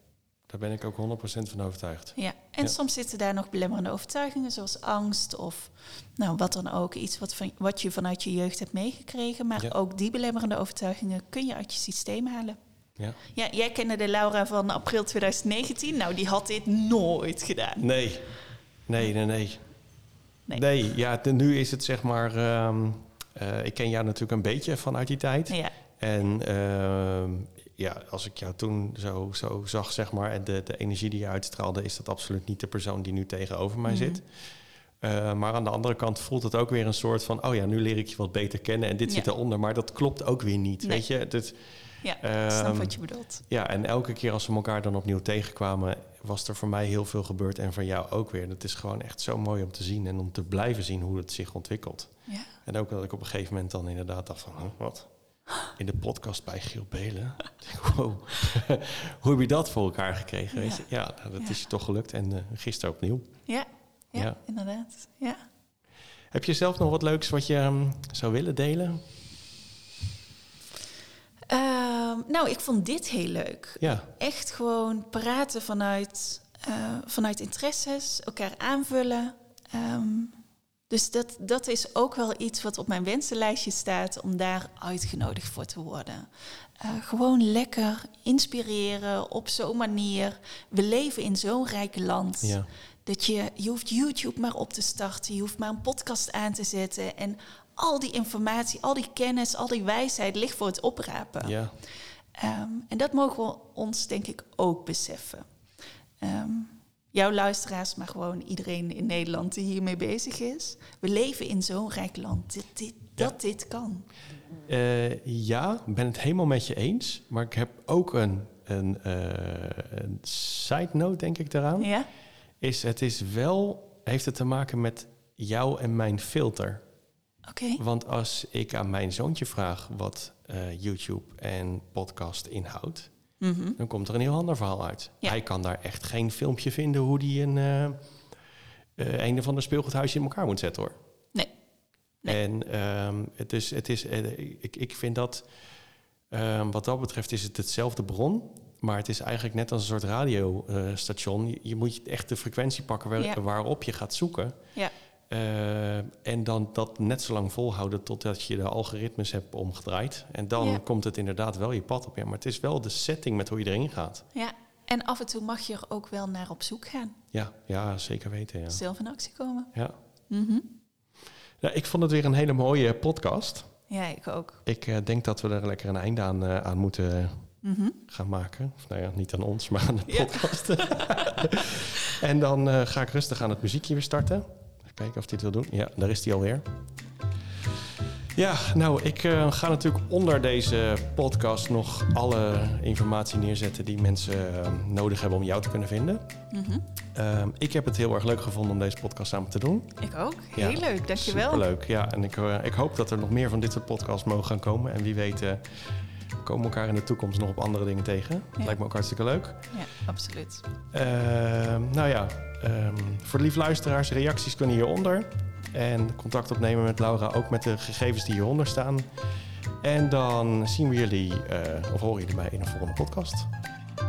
daar ben ik ook 100% van overtuigd. Ja, en Ja. soms zitten daar nog belemmerende overtuigingen, zoals angst of nou, wat dan ook. Iets wat, van, wat je vanuit je jeugd hebt meegekregen. Maar Ja. ook die belemmerende overtuigingen kun je uit je systeem halen. Ja. Ja, jij kende de Laura van april 2019. Nou, die had dit nooit gedaan. Nee, nee, nee, nee. Nee. Nee, ja, nu is het zeg maar... ehm, eh, ik ken jou natuurlijk een beetje vanuit die tijd. Ja, En ehm, ja, als ik jou toen zo, zo zag, zeg maar, en de, de energie die je uitstraalde, is dat absoluut niet de persoon die nu tegenover mij Mhm. zit. Eh, maar aan de andere kant voelt het ook weer een soort van, oh ja, nu leer ik je wat beter kennen en dit Ja. zit eronder, maar dat klopt ook weer niet, Nee. weet je? Het, ja Ehm, snap wat je bedoelt. ja, en elke keer als we elkaar dan opnieuw tegenkwamen, was er voor mij heel veel gebeurd en voor jou ook weer. Het is gewoon echt zo mooi om te zien en om te blijven zien hoe het zich ontwikkelt. Ja. En ook dat ik op een gegeven moment dan inderdaad dacht van, huh, wat? In de podcast bij Giel Belen? Wow, hoe heb je dat voor elkaar gekregen? Weet je? Ja, nou, dat Ja. is je toch gelukt. En eh, gisteren opnieuw. Ja, ja, Ja. inderdaad. Ja. Heb je zelf nog wat leuks wat je ehm, zou willen delen? Ehm, nou, ik vond dit heel leuk. Ja, Echt gewoon praten vanuit, eh, vanuit interesses, elkaar aanvullen. Ehm, Dus dat, dat is ook wel iets wat op mijn wensenlijstje staat om daar uitgenodigd voor te worden. Eh, gewoon lekker inspireren op zo'n manier. We leven in zo'n rijk land. Ja. Dat je, je hoeft YouTube maar op te starten, je hoeft maar een podcast aan te zetten. En al die informatie, al die kennis, al die wijsheid ligt voor het oprapen. Ja. Ehm, en dat mogen we ons denk ik ook beseffen. Ehm, jouw luisteraars, maar gewoon iedereen in Nederland die hiermee bezig is. We leven in zo'n rijk land dit, dit, dat dit kan. Eh, ja, ik ben het helemaal met je eens. Maar ik heb ook een, een, eh, een side note, denk ik, daaraan. Ja? Is het is wel, heeft het te maken met jou en mijn filter. Oké. Want als ik aan mijn zoontje vraag wat eh, YouTube en podcast inhoudt, Mhm. dan komt er een heel ander verhaal uit. Ja. Hij kan daar echt geen filmpje vinden hoe die een, eh eh, een of ander speelgoedhuisje in elkaar moet zetten hoor. Nee. Nee. En ehm, het is, het is, eh, ik, ik vind dat, ehm, wat dat betreft is het hetzelfde bron. Maar het is eigenlijk net als een soort radiostation. je, je moet echt de frequentie pakken waar- Ja. waarop je gaat zoeken. Ja. Eh, en dan dat net zo lang volhouden totdat je de algoritmes hebt omgedraaid. En dan Ja. komt het inderdaad wel je pad op. Ja, maar het is wel de setting met hoe je erin gaat. ja. En af en toe mag je er ook wel naar op zoek gaan. Ja, ja zeker weten. Ja. Zelf in actie komen. Ja. Mhm. Ja, ik vond het weer een hele mooie podcast. Ja, ik ook. Ik eh, denk dat we er lekker een einde aan, eh, aan moeten Mhm. gaan maken. Of nou ja, niet aan ons, maar aan de Ja. podcast. en dan ga ik rustig aan het muziekje weer starten. Even kijken of hij het wil doen. Ja, daar is hij alweer. Ja, nou, ik eh, ga natuurlijk onder deze podcast nog alle informatie neerzetten die mensen eh, nodig hebben om jou te kunnen vinden. Mhm. Ehm, ik heb het heel erg leuk gevonden om deze podcast samen te doen. Ik ook. Ja, Heel leuk, dankjewel. Superleuk, ja. En ik, eh, ik hoop dat er nog meer van dit soort podcasts mogen gaan komen. En wie weet komen elkaar in de toekomst nog op andere dingen tegen. Ja. Lijkt me ook hartstikke leuk. Ja, absoluut. Ehm, nou ja, ehm, voor de lief luisteraars, reacties kunnen hieronder. En contact opnemen met Laura, ook met de gegevens die hieronder staan. En dan zien we jullie, eh, of horen jullie mij in een volgende podcast.